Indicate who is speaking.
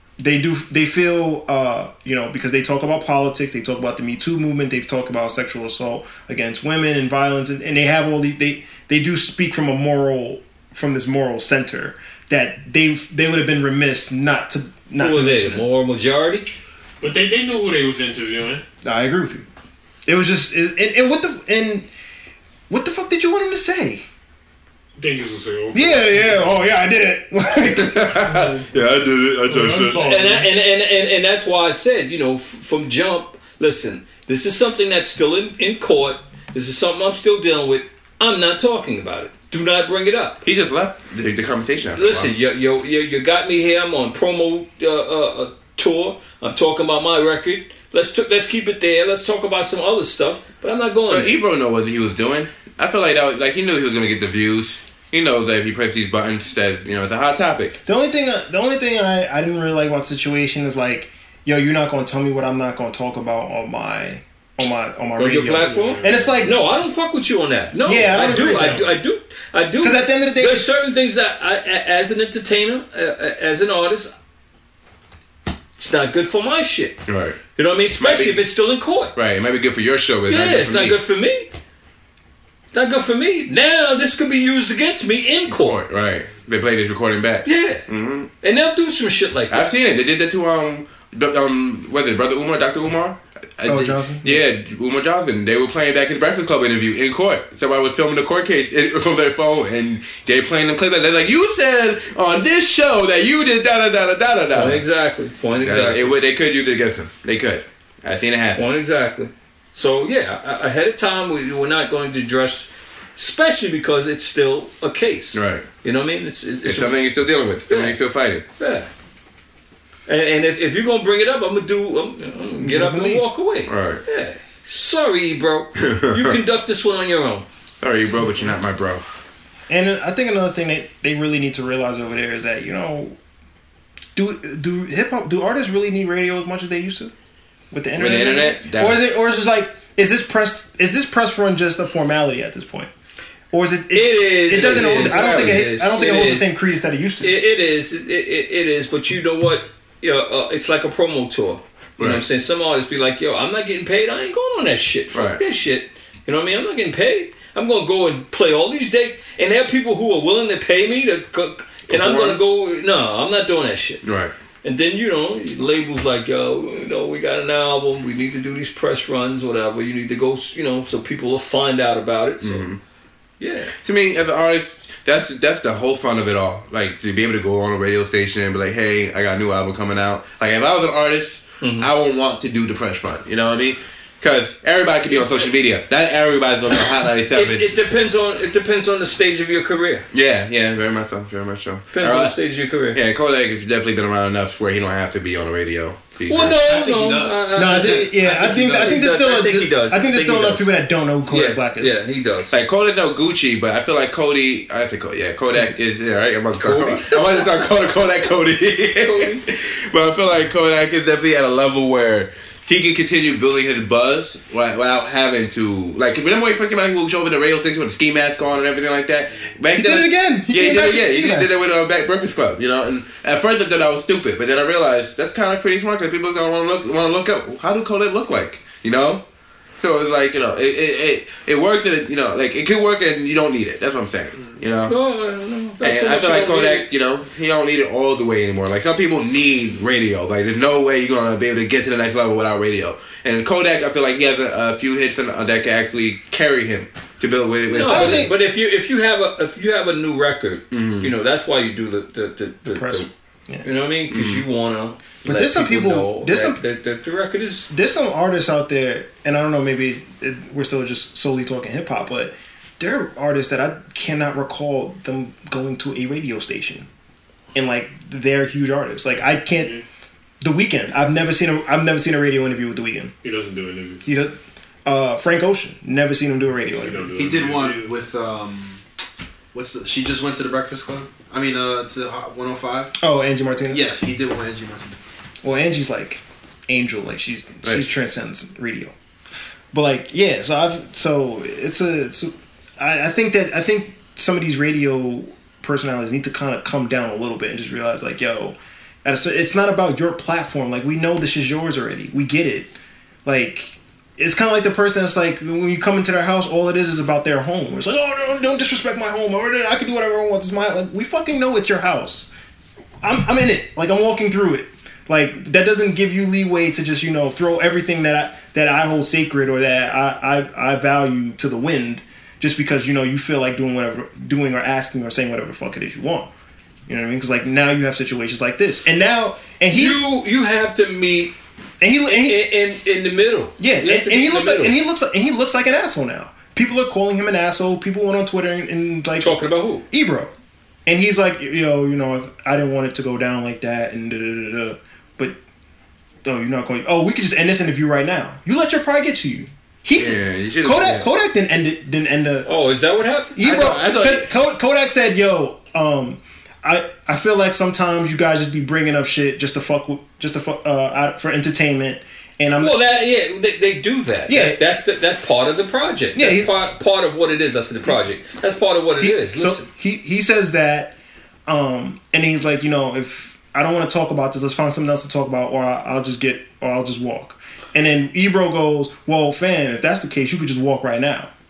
Speaker 1: they do they feel uh, you know because they talk about politics, they talk about the Me Too movement, they've talked about sexual assault against women and violence, and, and they have all the they they do speak from a moral from this moral center that they they would have been remiss not to
Speaker 2: Who
Speaker 1: not
Speaker 2: are
Speaker 1: to
Speaker 2: they?
Speaker 1: mention.
Speaker 2: The
Speaker 1: it.
Speaker 2: moral majority?
Speaker 3: But they, they knew who they was interviewing.
Speaker 1: I agree with you. It was just and, and what the and what the fuck did you want him to say?
Speaker 3: They used to say, okay.
Speaker 1: Yeah, yeah, oh yeah, I did it. Like,
Speaker 4: Yeah, I did it. I
Speaker 3: I'm sorry.
Speaker 2: and, I, and, and, and, and that's why I said, you know, f- from jump, listen, this is something that's still in, in court. This is something I'm still dealing with. I'm not talking about it. Do not bring it up.
Speaker 4: He just left the, the conversation. After a
Speaker 2: Listen,
Speaker 4: while.
Speaker 2: you, you, you, you got me here. I'm on promo uh, uh, uh, tour. I'm talking about my record. Let's t- let's keep it there. Let's talk about some other stuff. But I'm not going.
Speaker 4: But
Speaker 2: there.
Speaker 4: Ebro know what he was doing. I feel like that was, like he knew he was gonna get the views. He knows that if he pressed these buttons, that you know it's a hot topic.
Speaker 1: the only thing the only thing I, I didn't really like about the situation is like, yo, you're not gonna tell me what I'm not gonna talk about on my on my on my
Speaker 2: On your
Speaker 1: radio.
Speaker 2: platform?
Speaker 1: And it's like
Speaker 2: No, I don't fuck with you on that. No,
Speaker 1: Yeah, I
Speaker 2: I,
Speaker 1: don't
Speaker 2: do,
Speaker 1: agree
Speaker 2: I
Speaker 1: with
Speaker 2: do, I do, I do.
Speaker 1: 'Cause at the end of the day-
Speaker 2: there's certain things that I, a- as an entertainer, uh, uh, as an artist, it's not good for my shit.
Speaker 4: Right.
Speaker 2: You know what I mean?
Speaker 4: Might
Speaker 2: Especially
Speaker 4: be-
Speaker 2: if it's still in court.
Speaker 4: Right. It might be good for your show, but it's
Speaker 2: Yeah,
Speaker 4: not good
Speaker 2: it's
Speaker 4: for
Speaker 2: not
Speaker 4: me.
Speaker 2: good for me. It's not good for me. Now this could be used against me in court.
Speaker 4: Right. They played his recording back. Mm-hmm.
Speaker 2: Yeah, and they'll do some shit like that.
Speaker 4: I've seen it. They did that to um, d- um, what is it, brother Umar, Doctor Umar. I-
Speaker 1: Oh,
Speaker 4: they-
Speaker 1: Johnson?
Speaker 4: Yeah, Umar Johnson. They were playing back his Breakfast Club interview in court. Somebody was filming the court case in- from their phone, and they playing them clips. They're like, "You said on this show that you did da da da da da da da."
Speaker 2: Exactly. Point
Speaker 4: It would. They could use it against him. They could. I've seen it happen.
Speaker 2: Point exactly. So yeah, a- ahead of time we we're not going to address, especially because it's still a case.
Speaker 4: Right.
Speaker 2: You know what I mean? It's it's,
Speaker 4: It's
Speaker 2: it's a,
Speaker 4: something you're still dealing with. Something
Speaker 2: Yeah.
Speaker 4: you're still fighting.
Speaker 2: yeah. And, and if, if you're gonna bring it up, I'm gonna do I'm, I'm gonna get up
Speaker 1: believe.
Speaker 2: and walk away.
Speaker 4: Right.
Speaker 2: Yeah. Sorry, bro. you conduct this one on your own.
Speaker 4: Sorry, bro, but you're not my bro.
Speaker 1: And I think another thing that they really need to realize over there is that you know, do do hip hop do artists really need radio as much as they used to with the internet?
Speaker 4: internet, that-
Speaker 1: or is it or is it like is this press is this press run just a formality at this point? Or is it? It,
Speaker 2: is,
Speaker 1: It doesn't.
Speaker 2: it
Speaker 1: hold,
Speaker 2: is,
Speaker 1: I don't think. It,
Speaker 2: it is,
Speaker 1: I don't think
Speaker 2: it
Speaker 1: it, holds
Speaker 2: is.
Speaker 1: the same credence that it used to.
Speaker 2: It, it is. It, it, it is. But you know what? Yeah, uh, it's like a promo tour. You know what I'm
Speaker 4: Right.
Speaker 2: saying? Some artists be like, "Yo, I'm not getting paid. I ain't going on that shit. Fuck
Speaker 4: Right.
Speaker 2: that shit." You know what I mean? I'm not getting paid. I'm gonna go and play all these dates, and there are people who are willing to pay me to cook, and I'm
Speaker 4: Perform.
Speaker 2: gonna go. No, I'm not doing that shit.
Speaker 4: Right.
Speaker 2: And then you know, labels like, "Yo, you know, we got an album. We need to do these press runs, whatever. You need to go, you know, so people will find out about it." So,
Speaker 1: Mm-hmm.
Speaker 2: yeah.
Speaker 4: to me as an artist that's that's the whole fun of it all like to be able to go on a radio station and be like hey i got a new album coming out like if i was an artist
Speaker 2: Mm-hmm.
Speaker 4: i wouldn't want to do the press run you know what i mean because everybody could be on social media not everybody's going to hot 97
Speaker 2: It, it depends on it depends on the stage of your career.
Speaker 4: yeah yeah very much so very much so
Speaker 2: Depends on the
Speaker 4: Alright.
Speaker 2: stage of your career.
Speaker 4: yeah kodak has definitely been around enough where he don't have to be on the radio
Speaker 2: Well, no,
Speaker 5: I think
Speaker 2: no.
Speaker 5: he does.
Speaker 2: I- I-
Speaker 1: no, I think, yeah, I think, I think there's
Speaker 2: does.
Speaker 1: still,
Speaker 2: I think he does.
Speaker 1: I think
Speaker 2: I
Speaker 1: there's
Speaker 2: think
Speaker 1: still
Speaker 2: he
Speaker 1: enough
Speaker 2: does.
Speaker 1: people that don't know who Kodak
Speaker 2: yeah,
Speaker 1: Black is.
Speaker 2: yeah, he does.
Speaker 4: like Kodak no Gucci, but I feel like Cody. I think Cody. Yeah,
Speaker 1: Hmm.
Speaker 4: Kodak is yeah, right. I'm about to call
Speaker 2: Cody.
Speaker 4: Kodak. I'm about to start calling Kodak Cody.
Speaker 2: Cody.
Speaker 4: but I feel like Kodak is definitely at a level where he can continue building his buzz wi- without having to like. Remember when he first came out, he was over the radio station with a ski mask on and everything like that. Back
Speaker 1: He did it again. He
Speaker 4: yeah,
Speaker 1: came
Speaker 4: he
Speaker 1: back
Speaker 4: did
Speaker 1: with ski
Speaker 4: it again. He
Speaker 1: mask.
Speaker 4: did it with uh, Back Breakfast Club. You know, and at first I thought I was stupid, but then I realized that's kind of pretty smart because people gonna want to look want to look up how do Kodak look like. You know. So it's like you know, it it, it, it works and it, you know, like it could work and you don't need it. That's what I'm saying. You know,
Speaker 2: no, no, no.
Speaker 4: and
Speaker 2: That's so
Speaker 4: I
Speaker 2: much
Speaker 4: feel like
Speaker 2: you don't
Speaker 4: Kodak,
Speaker 2: need.
Speaker 4: you know, he don't need it all the way anymore. Like some people need radio. Like there's no way you're gonna be able to get to the next level without radio. And Kodak, I feel like he has a, a few hits in, uh, that can actually carry him to build way. way
Speaker 2: No,
Speaker 1: I don't
Speaker 2: but,
Speaker 1: think-
Speaker 2: but if you if you have a if you have a new record, you know that's why you do the the the, the,
Speaker 1: Mm-hmm. press.
Speaker 2: the-
Speaker 1: Yeah. Mm-hmm.
Speaker 2: You know what I mean? Because you wanna.
Speaker 1: But
Speaker 2: let
Speaker 1: there's some people-
Speaker 2: know
Speaker 1: there's
Speaker 2: that,
Speaker 1: some-
Speaker 2: that, that the record is.
Speaker 1: there's some artists out there, and I don't know, maybe it, we're still just solely talking hip hop, but there are artists that I cannot recall them going to a radio station, and like they're huge artists. Like I can't. The Weekend. I've never seen a. I've never seen a radio interview with The Weekend.
Speaker 3: He doesn't do it. does he?
Speaker 1: You know, uh, Frank Ocean. Never seen him do a radio
Speaker 3: He
Speaker 1: interview.
Speaker 3: don't do
Speaker 5: He
Speaker 3: it.
Speaker 5: did one with um, what's the? She just went to the Breakfast Club. I mean, uh, to the Hot 105.
Speaker 1: Oh, Angie Martinez.
Speaker 5: Yeah, he did one with Angie Martinez.
Speaker 1: Well, Angie's like angel, like she's she
Speaker 4: Right.
Speaker 1: transcends radio. But like, yeah. So I've so it's a it's a, I, I think that I think some of these radio personalities need to kind of come down a little bit and just realize like, yo, at a, cer- it's not about your platform. Like we know this is yours already. We get it. Like. It's kind of like the person that's like when you come into their house, all it is is about their home. It's like, oh, no, don't disrespect my home, or I can do whatever I want. It's my like we fucking know it's your house. I'm, I'm in it. Like I'm walking through it. Like that doesn't give you leeway to just you know throw everything that I that I hold sacred or that I I, I value to the wind just because you know you feel like doing whatever doing or asking or saying whatever the fuck it is you want. You know what I mean? Because like now you have situations like this, and now and he's
Speaker 2: You you have to meet
Speaker 1: and he and
Speaker 2: in
Speaker 1: he,
Speaker 2: in, in the middle.
Speaker 1: yeah, and,
Speaker 2: You have to
Speaker 1: and
Speaker 2: meet
Speaker 1: he
Speaker 2: in
Speaker 1: looks
Speaker 2: the
Speaker 1: like and
Speaker 2: middle.
Speaker 1: he looks like and he looks like an asshole now. People are calling him an asshole. People went on Twitter and, and like
Speaker 2: talking about who?
Speaker 1: Ebro. And he's like, yo, you know, I didn't want it to go down like that, and da da da da. But oh, you're not going. Oh, we could just end this interview right now. You let your pride get to you. He
Speaker 4: Yeah, you should've-
Speaker 1: Kodak
Speaker 4: yeah.
Speaker 1: Kodak didn't end it. Didn't end the
Speaker 2: Oh, is that what happened?
Speaker 1: Ebro.
Speaker 4: thought- I thought-
Speaker 1: 'cause Ko- Kodak said, yo, um, I I feel like sometimes you guys just be bringing up shit just to fuck with, just to fuck uh out for entertainment. And I'm
Speaker 2: Well, that yeah, they, they do that.
Speaker 1: Yeah.
Speaker 2: that's that's, the, that's part of the project.
Speaker 1: Yeah,
Speaker 2: that's
Speaker 1: he-
Speaker 2: part part of what it is. That's the project. That's part of what it
Speaker 1: he,
Speaker 2: is. Listen,
Speaker 1: So he he says that, um, and he's like, you know, if I don't want to talk about this, let's find something else to talk about, or I, I'll just get, or I'll just walk. And then Ebro goes, well, fam, if that's the case, you could just walk right now.